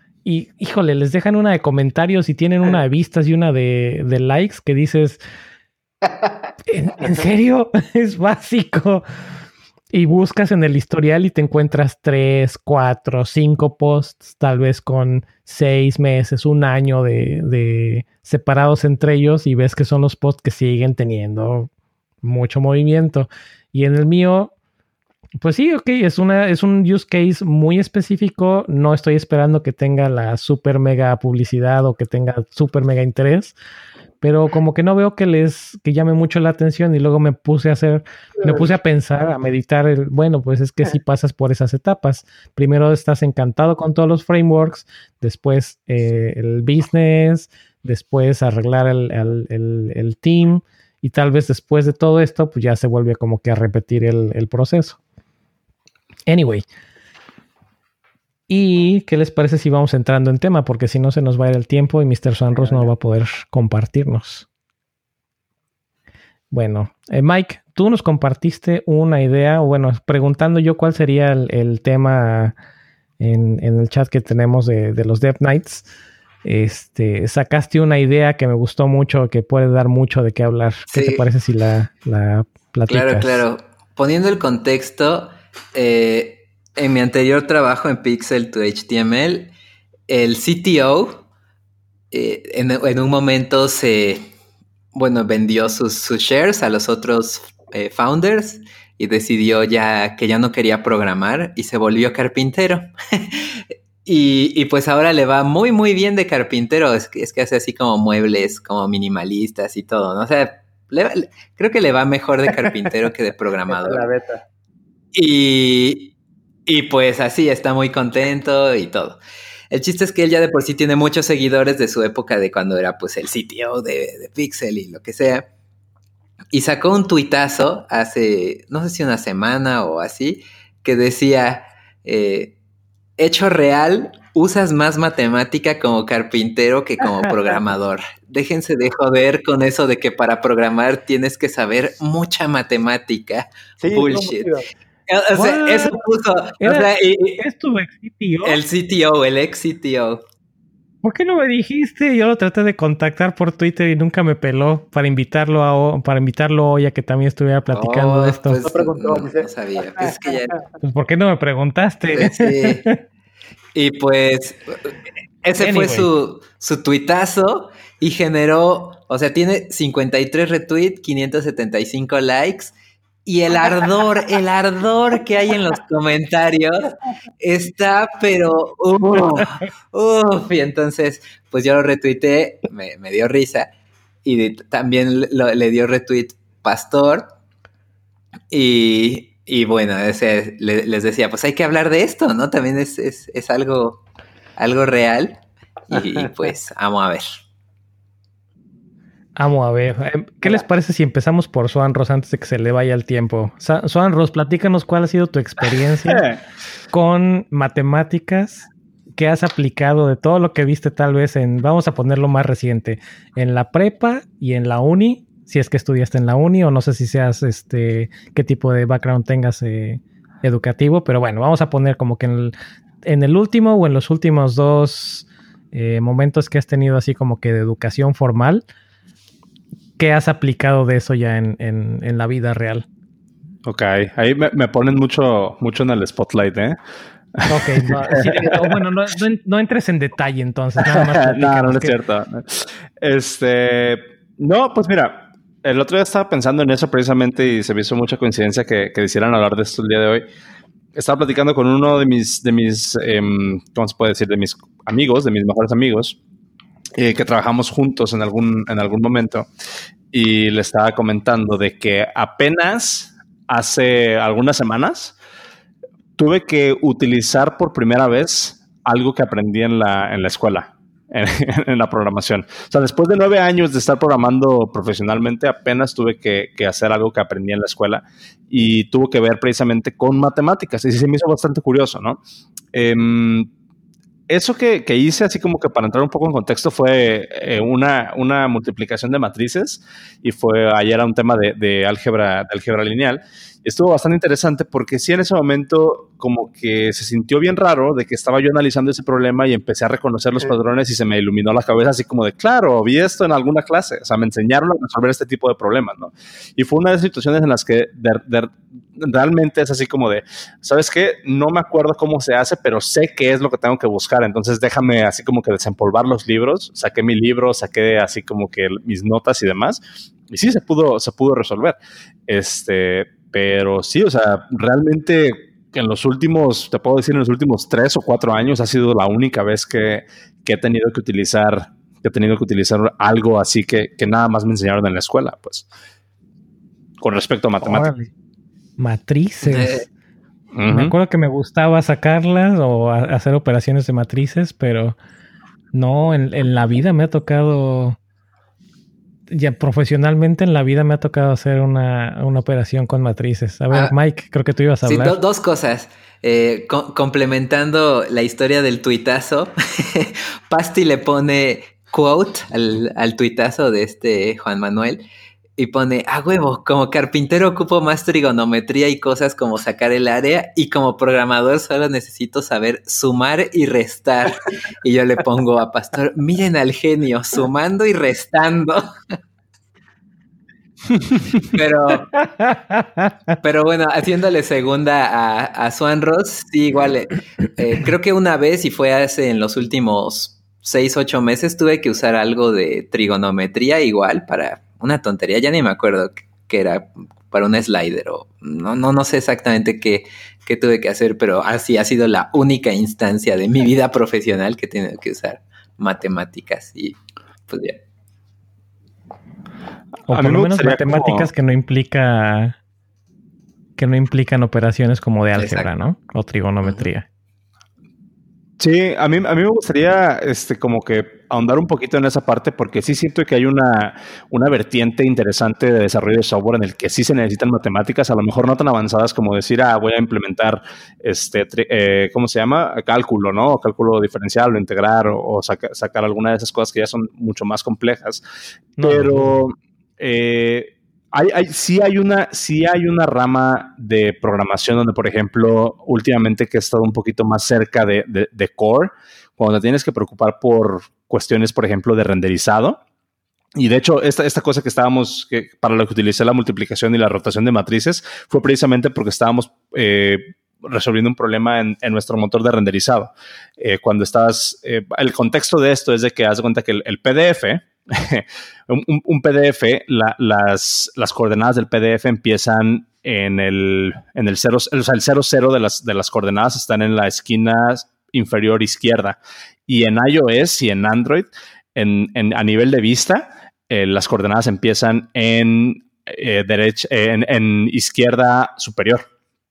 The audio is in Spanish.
Y híjole, les dejan una de comentarios y tienen una de vistas y una de, de likes que dices, ¿en, en serio? es básico. Y buscas en el historial y te encuentras tres, cuatro, cinco posts, tal vez con seis meses, un año de, separados entre ellos y ves que son los posts que siguen teniendo mucho movimiento. Y en el mío, pues sí, ok, es, una, es un use case muy específico. No estoy esperando que tenga la super mega publicidad o que tenga super mega interés, pero como que no veo que les que llame mucho la atención y luego me puse a hacer, me puse a pensar, a meditar, el, bueno, pues es que si pasas por esas etapas. Primero estás encantado con todos los frameworks, después eh, el business, después arreglar el, el, el, el team y tal vez después de todo esto, pues ya se vuelve como que a repetir el, el proceso. Anyway. ¿Y qué les parece si vamos entrando en tema? Porque si no se nos va a ir el tiempo y Mr. Sunros no va a poder compartirnos. Bueno, eh, Mike, tú nos compartiste una idea, o bueno, preguntando yo cuál sería el, el tema en, en, el chat que tenemos de, de los Dev Nights. Este, sacaste una idea que me gustó mucho, que puede dar mucho de qué hablar. ¿Qué Sí. te parece si la, la platicas? Claro, claro. Poniendo el contexto, eh, en mi anterior trabajo en Pixel to HTML, el CTO eh, en, en un momento se, bueno, vendió sus, sus shares a los otros eh, founders y decidió ya que ya no quería programar y se volvió carpintero. y, y, pues ahora le va muy, muy bien de carpintero. Es que, es que hace así como muebles, como minimalistas y todo, ¿no? O sea, le, creo que le va mejor de carpintero que de programador. La beta. Y, y pues así está muy contento y todo. El chiste es que él ya de por sí tiene muchos seguidores de su época de cuando era pues el CTO de, de Pixel y lo que sea. Y sacó un tuitazo hace, no sé si una semana o así, que decía, eh, hecho real, usas más matemática como carpintero que como programador. Déjense de joder con eso de que para programar tienes que saber mucha matemática. Sí, Bullshit. O sea, What? eso puso. Era- o sea, y- y- ¿Es tu ex CTO? el CTO, el ex CTO. ¿Por qué no me dijiste? Yo lo traté de contactar por Twitter y nunca me peló para invitarlo a, para invitarlo hoy a que también estuviera platicando Oh, de esto. Pues, No preguntó, no, sabía. Pues es que ya. Pues, ¿Por qué no me preguntaste? pues, sí. Y pues ese Anyway. fue su, su tuitazo y generó, o sea, tiene 53 retweets, 575 likes y el ardor, el ardor que hay en los comentarios está, pero uff, uff. Y entonces, pues yo lo retuiteé, me, dio risa y también lo- le dio retweet Pastor y, y bueno, ese, le- les decía, pues hay que hablar de esto, ¿no? También es, es, es algo, algo real y, y, pues vamos a ver. Amo a ver. eh, ¿Qué les parece si empezamos por Swan Ross antes de que se le vaya el tiempo? Swan Ross, platícanos cuál ha sido tu experiencia con matemáticas que has aplicado de todo lo que viste tal vez en, vamos a ponerlo más reciente, en la prepa y en la uni, si es que estudiaste en la uni o no sé si seas, este, qué tipo de background tengas eh, educativo, pero bueno, vamos a poner como que en el, en el último o en los últimos dos eh, momentos que has tenido así como que de educación formal, ¿qué has aplicado de eso ya en, en, en la vida real? Ok, ahí me, me ponen mucho, mucho en el spotlight, ¿eh? Ok, no, sí, bueno, no, no en- no entres en detalle entonces, nada más no, no, es cierto. Este, no, pues mira, el otro día estaba pensando en eso precisamente y se me hizo mucha coincidencia que, que quisieran hablar de esto el día de hoy. Estaba platicando con uno de mis, de mis, em, ¿cómo se puede decir? De mis amigos, de mis mejores amigos, eh, que trabajamos juntos en algún, en algún momento y le estaba comentando de que apenas hace algunas semanas tuve que utilizar por primera vez algo que aprendí en la, en la escuela. en, la programación. O sea, después de nueve años de estar programando profesionalmente, apenas tuve que, hacer algo que aprendí en la escuela y tuvo que ver precisamente con matemáticas. Y se me hizo bastante curioso, ¿no? Em, eso que, hice, así como que para entrar un poco en contexto, fue eh, una, una, multiplicación de matrices y fue ayer un tema de, de álgebra, de álgebra lineal estuvo bastante interesante porque sí en ese momento como que se sintió bien raro de que estaba yo analizando ese problema y empecé a reconocer los patrones y se me iluminó la cabeza así como de, claro, vi esto en alguna clase, o sea, me enseñaron a resolver este tipo de problemas, ¿no? Y fue una de las situaciones en las que realmente es así como de, ¿sabes qué? No me acuerdo cómo se hace, pero sé qué es lo que tengo que buscar, entonces déjame así como que desempolvar los libros, saqué mi libro, saqué así como que mis notas y demás, y sí se pudo, se pudo resolver. Este, pero sí, o sea, realmente en los últimos, te puedo decir, en los últimos tres o cuatro años ha sido la única vez que, he tenido que utilizar, que he tenido que utilizar algo así que, nada más me enseñaron en la escuela, pues. Con respecto a matemáticas. Matrices. Me acuerdo que me gustaba sacarlas o hacer operaciones de matrices, pero no, en la vida me ha tocado ya profesionalmente en la vida me ha tocado hacer una, operación con matrices. A ver, ah, Mike, creo que tú ibas a hablar. Sí, dos cosas. Eh, complementando la historia del tuitazo, Pasti le pone quote al, al tuitazo de este Juan Manuel y pone, a huevo, como carpintero ocupo más trigonometría y cosas como sacar el área y como programador solo necesito saber sumar y restar. y yo le pongo a Pastor, miren al genio, sumando y restando. pero, pero bueno, haciéndole segunda a, a Swan Ross, sí, igual, eh, creo que una vez y fue hace en los últimos seis, ocho meses tuve que usar algo de trigonometría igual para una tontería, ya ni me acuerdo que era para un slider o no, no, no sé exactamente qué, qué tuve que hacer, pero así ha sido la única instancia de mi vida profesional que he tenido que usar matemáticas y pues ya. O por lo menos matemáticas que no implica que no implican operaciones como de álgebra, ¿no? O trigonometría. Sí, a mí, a mí me gustaría este, como que ahondar un poquito en esa parte porque sí siento que hay una, una vertiente interesante de desarrollo de software en el que sí se necesitan matemáticas, a lo mejor no tan avanzadas como decir, ah, voy a implementar, este, eh, ¿cómo se llama? Cálculo, ¿no? Cálculo diferencial o integrar o, sacar alguna de esas cosas que ya son mucho más complejas. Pero... Eh, hay, hay, sí, hay una, sí hay una rama de programación donde, por ejemplo, últimamente que he estado un poquito más cerca de, de, core, cuando te tienes que preocupar por cuestiones, por ejemplo, de renderizado. Y de hecho, esta, esta cosa que estábamos, para lo que utilicé la multiplicación y la rotación de matrices, fue precisamente porque estábamos eh, resolviendo un problema en, en, nuestro motor de renderizado. Eh, cuando estás, eh, el contexto de esto es de que haz cuenta que el, el PDF, un, PDF, las, las, coordenadas del PDF empiezan en el, en el 0, o sea, el 00 de las, de las coordenadas están en la esquina inferior izquierda. Y en iOS y en Android, en, a nivel de vista, eh, las coordenadas empiezan en, eh, derecha, en, en izquierda superior.